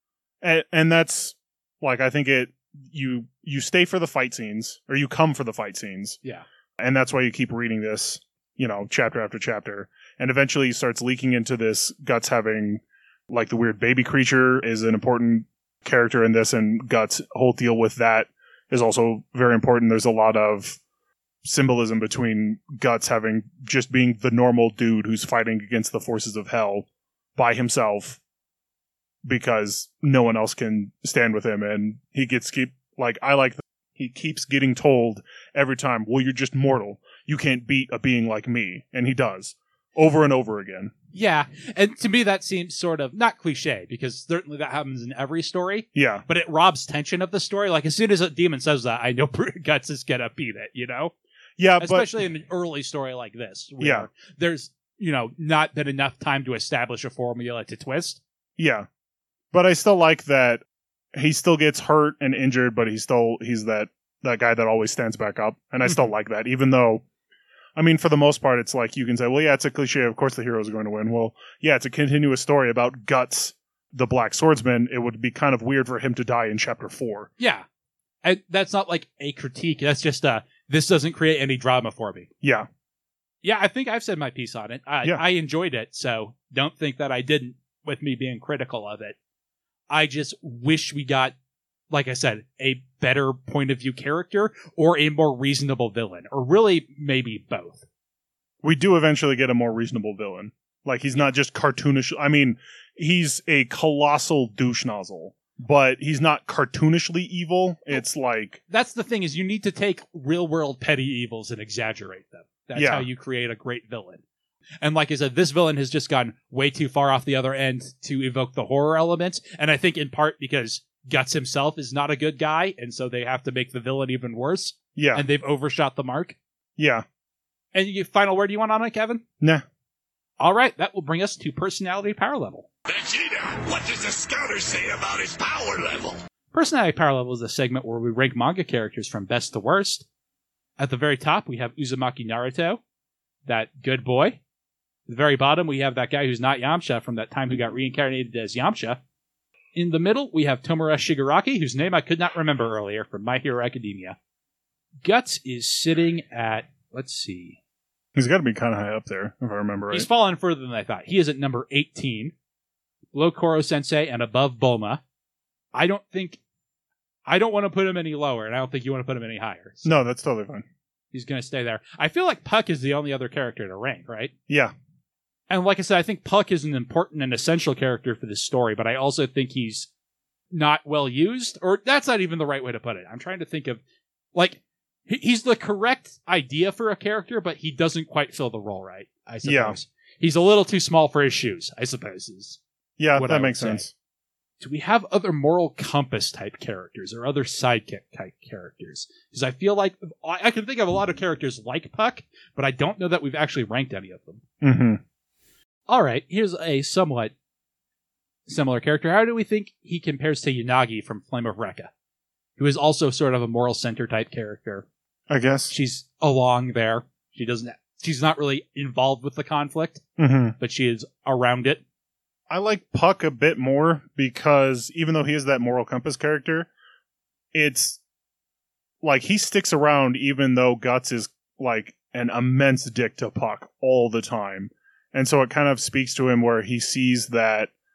and, and that's like I think it you you stay for the fight scenes or you come for the fight scenes. Yeah. and that's why you keep reading this, you know, chapter after chapter, and eventually it starts leaking into this guts having like the weird baby creature is an important character in this, and guts whole deal with that is also very important. There's a lot of symbolism between guts having just being the normal dude who's fighting against the forces of hell by himself because no one else can stand with him and he gets keep like i like he keeps getting told every time well you're just mortal you can't beat a being like me and he does over and over again Yeah. And to me, that seems sort of not cliche because certainly that happens in every story, yeah but it robs tension of the story. Like as soon as a demon says that, I know Guts is going to beat it, you know? yeah Uh, but especially in an early story like this where Yeah. there's, you know, not been enough time to establish a formula to twist. yeah but i still like that he still gets hurt and injured but he's still he's that that guy that always stands back up and i still like that even though i mean for the most part it's like you can say well yeah it's a cliche of course the hero is going to win well yeah it's a continuous story about guts the black swordsman it would be kind of weird for him to die in chapter four Yeah. And that's not like a critique. That's just a this doesn't create any drama for me. Yeah. Yeah, I think I've said my piece on it. I, Yeah. I enjoyed it, so don't think that I didn't with me being critical of it. I just wish we got, like I said, a better point of view character or a more reasonable villain, or really maybe both. we do eventually get a more reasonable villain. Like he's not just cartoonish. I mean, he's a colossal douche nozzle, but he's not cartoonishly evil. It's like That's the thing is you need to take real world petty evils and exaggerate them. That's Yeah. how you create a great villain. And like I said, this villain has just gone way too far off the other end to evoke the horror elements. And I think in part because Guts himself is not a good guy, and so they have to make the villain even worse. yeah, and they've overshot the mark. yeah. And you, final word you want on it, Kevin? Nah. All right, that will bring us to personality power level. Vegeta, what does the scouter say about his power level? Personality power level is a segment where we rank manga characters from best to worst. At the very top, we have Uzumaki Naruto, that good boy. At the very bottom, we have that guy who's not Yamcha from that time who got reincarnated as Yamcha. In the middle, we have Tomura Shigaraki, whose name I could not remember earlier from My Hero Academia. Guts is sitting at, let's see, He's got to be kind of high up there, if I remember right. He's fallen further than I thought. He is at number 18, below Koro Sensei and above Bulma. I don't think, I don't want to put him any lower, and I don't think you want to put him any higher. So no, that's totally fine. He's going to stay there. I feel like Puck is the only other character to rank, right? Yeah, And like I said, I think Puck is an important and essential character for this story, but I also think he's not well used, or that's not even the right way to put it. I'm trying to think of, like, he- he's the correct idea for a character, but he doesn't quite fill the role right, I suppose. Yeah. He's a little too small for his shoes, I suppose. Is. yeah, What I that would makes say. sense. Do we have other moral compass type characters or other sidekick type characters? Because I feel like I I can think of a lot of characters like Puck, but I don't know that we've actually ranked any of them. hmm all right, here's a somewhat similar character. How do we think he compares to Yanagi from Flame of Recca, who is also sort of a moral center type character? I guess. She's along there. She doesn't. She's not really involved with the conflict, hmm but she is around it. I like Puck a bit more because even though he is that moral compass character, it's like he sticks around even though Guts is like an immense dick to Puck all the time. And so it kind of speaks to him where he sees that